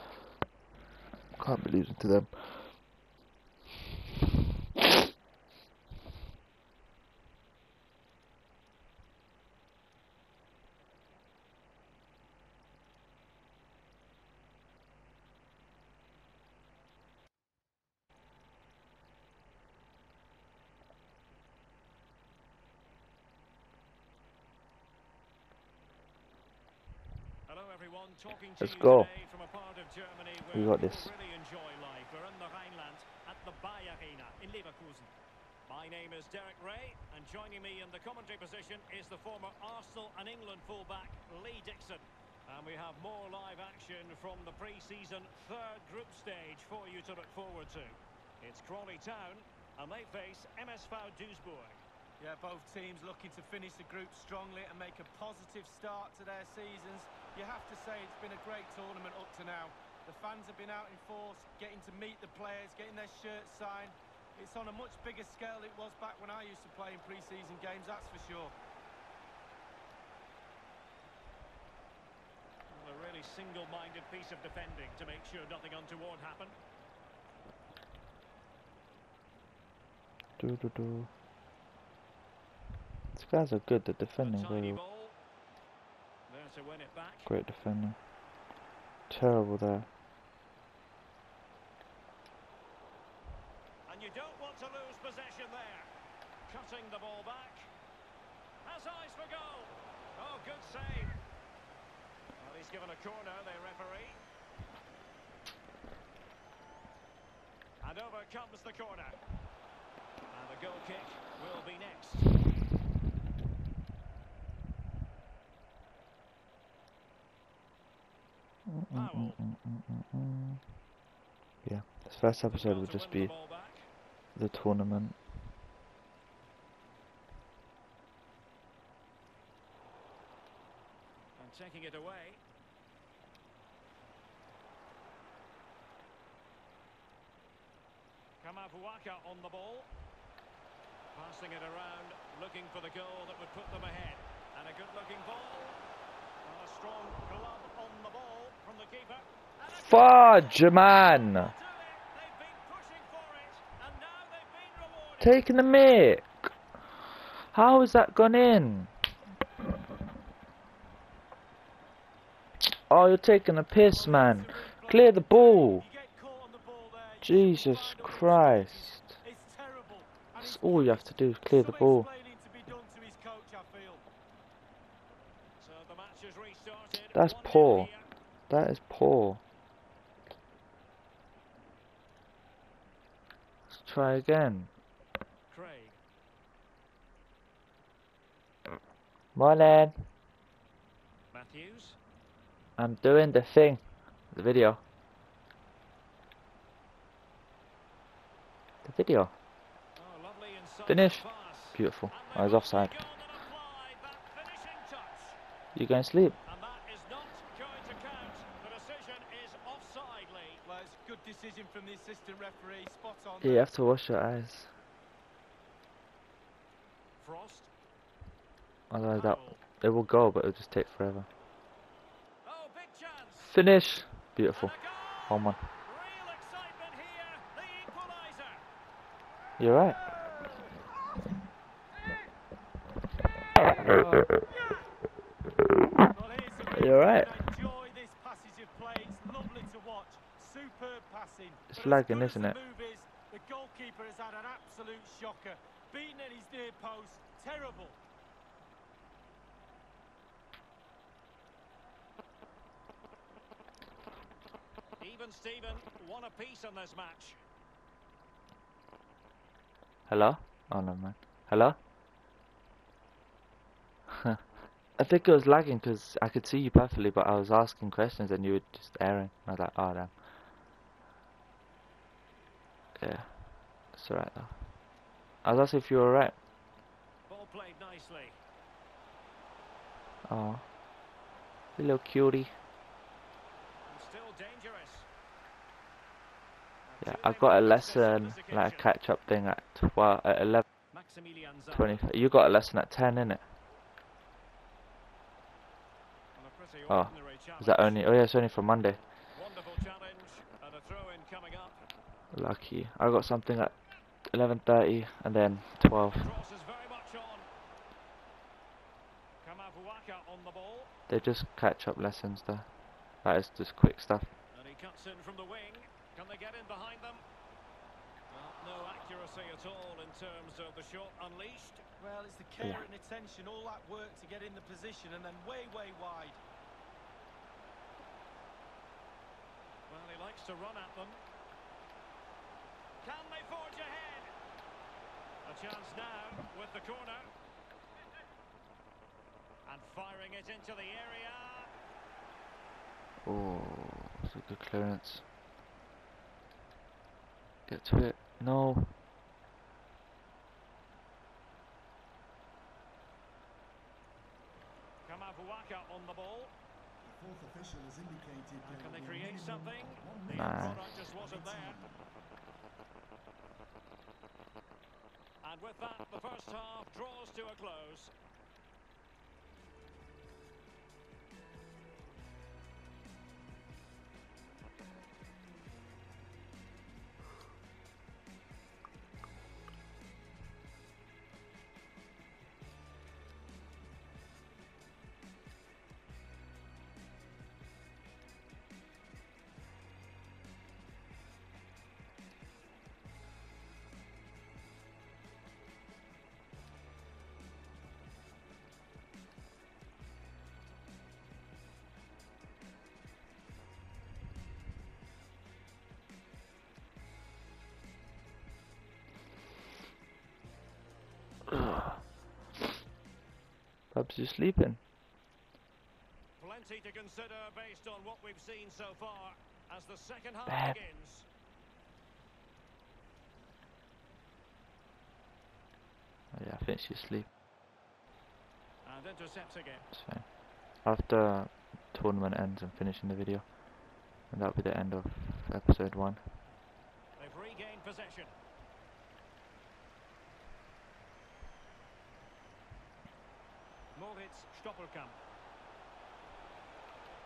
Can't be losing to them. Hello everyone, talking to Let's you go. today from a part of Germany We where got people this. really enjoy life. We're in the Rhineland at the Bay Arena in Leverkusen. My name is Derek Ray, and joining me in the commentary position is the former Arsenal and England fullback Lee Dixon. And we have more live action from the pre-season third group stage for you to look forward to. It's Crawley Town, and they face MSV Duisburg. Yeah, both teams looking to finish the group strongly and make a positive start to their seasons. You have to say it's been a great tournament up to now. The fans have been out in force, getting to meet the players, getting their shirts signed. It's on a much bigger scale than it was back when I used to play in pre-season games, that's for sure. A really single-minded piece of defending to make sure nothing untoward happened. Do do do. These guys are good. They're defending tiny very ball. There to win it back. Great defending. Terrible there. And you don't want to lose possession there. Cutting the ball back. Has eyes for goal. Oh, good save. Well, he's given a corner, the referee. And over comes the corner. And the goal kick will be next. Powell. Yeah, this first episode will just be the tournament. And taking it away. Kamavuaka on the ball. Passing it around, looking for the goal that would put them ahead. And a good-looking ball. And a strong glove on the ball from the keeper. And a Fudge, man! goal to it. They've been pushing for it, and now they've been rewarded. Taking the mic! How has that gone in? Oh, you're taking a piss, man. Clear the ball. Jesus Christ. That's all you have to do is clear the ball. That's poor. That is poor. Try again. Craig. Morning. Matthews. I'm doing the thing. The video. The video. Oh, Finish. Beautiful. Oh, I was offside. You going to sleep? And that is not going to count. The decision is offside, Lee. Well, it's a good decision from the assistant referee. Spot on. Yeah, you have to wash your eyes. Frost. Otherwise that oh. it will go but it'll just take forever. Oh, big chance. Finish! Beautiful. One one. Real excitement here. The equaliser. You're right. Well, here's the reason You're right. I enjoy this passage of play. It's lovely to watch. Superb passing. It's But as lagging, isn't it? Move is, the goalkeeper has had an absolute shocker. Beaten at his near post. Terrible. Even Steven, one apiece in this match. Hello? Oh no man. Hello? I think it was lagging because I could see you perfectly but I was asking questions and you were just airing. I was like, oh damn. Yeah. It's alright though. I was asking if you were alright. Ball played nicely. Oh. You little cutie. And still dangerous. Yeah, I got a big misses on lesson, like a catch up thing at 12, at 11, Maximilian Zaha 20. You got a lesson at 10, innit? Oh, Is that only, oh yeah, it's only for Monday. Wonderful challenge and a throw-in coming up. Lucky. I got something at 11.30 and then 12. Cross is very much on. Kamavuaka on the ball. They're just catch up lessons though. That is just quick stuff. And he cuts in from the wing. Can they get in behind them? Well, no accuracy at all in terms of the shot unleashed. Well, it's the care Yeah. and attention, all that work to get in the position and then way, way wide. Well, he likes to run at them. Can they forge ahead? A chance now with the corner. And firing it into the area. Oh, it's a good clearance. Get to it. No. Kamavuaka on the ball. Fourth official has indicated can they will be a create something? The minute Nice. product just wasn't there. And with that, the first half draws to a close. Fab's just sleeping. Plenty to consider based on what we've seen so far as the second half Bad. begins. Oh, yeah, I think she's asleep. And intercepts again. Fine. After tournament ends, I'm finishing the video. And that'll be the end of episode one. They've regained possession. Moritz Stoppelkamp.